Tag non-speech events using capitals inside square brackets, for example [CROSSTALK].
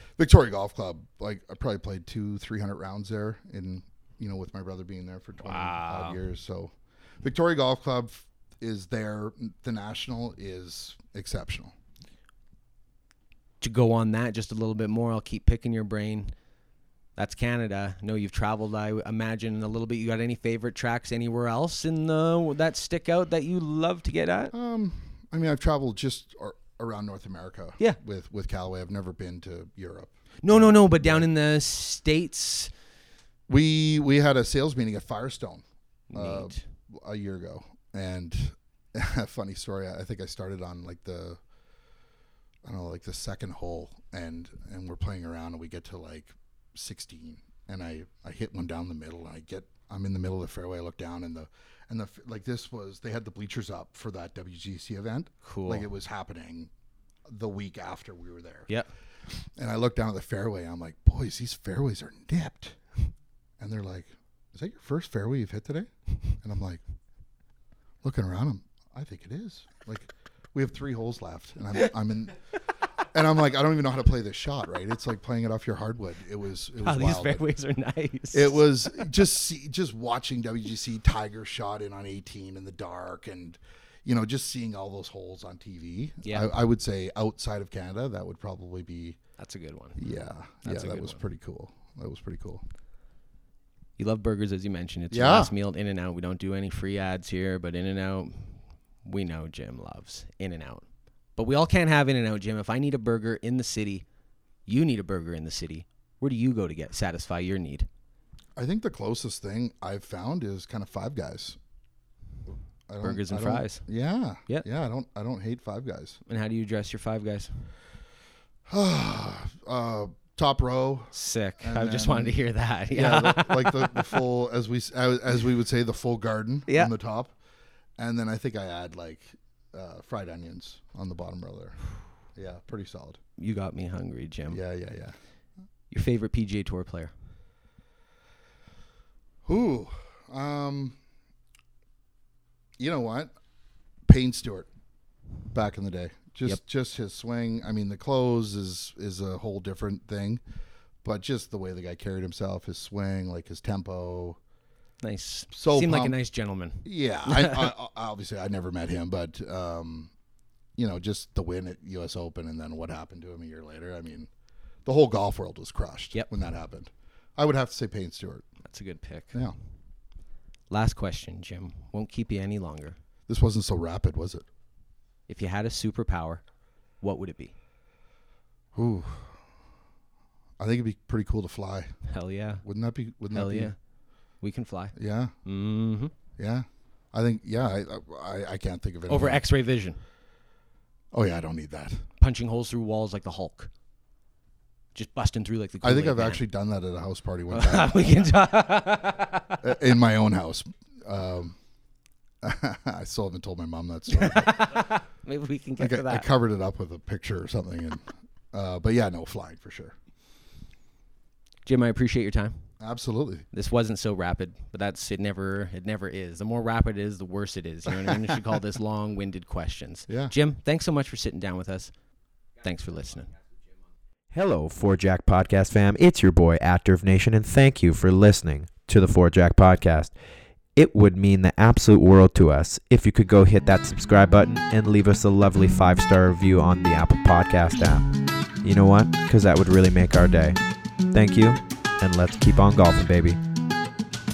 Victoria Golf Club, like I probably played two, three hundred rounds there, in you know, with my brother being there for twenty five years. So Victoria Golf Club is there. The national is exceptional. to go on that just a little bit more, I'll keep picking your brain. That's Canada. I know you've traveled. I imagine a little bit. You got any favorite tracks anywhere else in the that stick out that you love to get at? Um, I mean, I've traveled just ar- around North America. Yeah. With with Callaway, I've never been to Europe. No, no, no. But down in the states, We we had a sales meeting at Firestone uh, Neat. a year ago, and [LAUGHS] funny story. I I think I started on like the I don't know, like the second hole, and and we're playing around, and we get to like sixteen, and I I hit one down the middle, and I get I'm in the middle of the fairway. I look down, and the and the like this was they had the bleachers up for that WGC event. Cool. like it was happening the week after we were there. Yep. And I look down at the fairway. I'm like, boys, these fairways are nipped. And they're like, is that your first fairway you've hit today? And I'm like, looking around, I'm, I think it is. Like, we have three holes left, and I'm, I'm in. And I'm like, I don't even know how to play this shot, right? It's like playing it off your hardwood. It was, it was Oh, these wild. fairways are [LAUGHS] nice. It was just see, just watching WGC Tiger shot in on 18 in the dark, and you know, just seeing all those holes on TV. Yeah. I, I would say outside of Canada, that would probably be That's a good one. yeah, That's a yeah. That good was one. pretty cool. That was pretty cool. You love burgers, as you mentioned. It's your Yeah. last meal at In and Out. We don't do any free ads here, but In and Out, we know Jim loves In and Out. But we all can't have In and Out, Jim. If I need a burger in the city, you need a burger in the city. Where do you go to get satisfy your need? Oh, I think the closest thing I've found is kind of Five Guys. I don't- Burgers and I don't- fries. Yeah, Yep. yeah. I don't, I don't hate Five Guys. And how do you address your five guys? uh, [LAUGHS] top row, Sick. And I just then- wanted to hear that. [LAUGHS] yeah, Yeah. the, like the, the full as we as we would say the full garden Yeah. on the top, and then I think I add like uh, fried onions on the bottom row there. [SIGHS] Yeah, pretty solid. You got me hungry, Jim. Yeah, yeah, yeah. Your favorite PGA Tour player? Who? Um, you know what? Payne Stewart, back in the day. Just Yep. just his swing. I mean, the clothes is is a whole different thing, but just the way the guy carried himself, his swing, like his tempo. Nice. So Seemed like a pumped. nice gentleman. Yeah, [LAUGHS] I, I, I- obviously I never met him, but um, you know, just the win at U.S. Open and then what happened to him a year later. I mean, the whole golf world was crushed Yep. when that happened. I would have to say Payne Stewart. That's a good pick. Yeah, Last question, Jim. Won't keep you any longer. this wasn't so rapid, was it? If you had a superpower, what would it be? Ooh, I think it'd be pretty cool to fly. Hell yeah. Wouldn't that be? Wouldn't Hell that be? yeah. We can fly. Yeah, Mm-hmm. yeah. I think yeah. I I, I can't think of it Over X ray vision. Oh yeah, I don't need that. Punching holes through walls like the Hulk. Just busting through like the I think Kool-Aid I've Man. actually done that at a house party one time. [LAUGHS] we can talk. in my own house. Um, [LAUGHS] I still haven't told my mom that story. Maybe we can get [LAUGHS] Like, to I, I that. covered it up with a picture or something. And uh, but yeah, no flying for sure. Jim, I appreciate your time. Absolutely. This wasn't so rapid, but that's it never it never is. The more rapid it is, the worse it is. You know what I mean? You should call [LAUGHS] this long winded questions. Yeah. Jim, thanks so much for sitting down with us. Thanks for listening. Hello, Four Jack Podcast fam. It's your boy, At Derv Nation, and thank you for listening to the Four Jack Podcast. It would mean the absolute world to us if you could go hit that subscribe button and leave us a lovely five star review on the Apple Podcast app. You know what? Because that would really make our day. Thank you, and let's keep on golfing, baby. I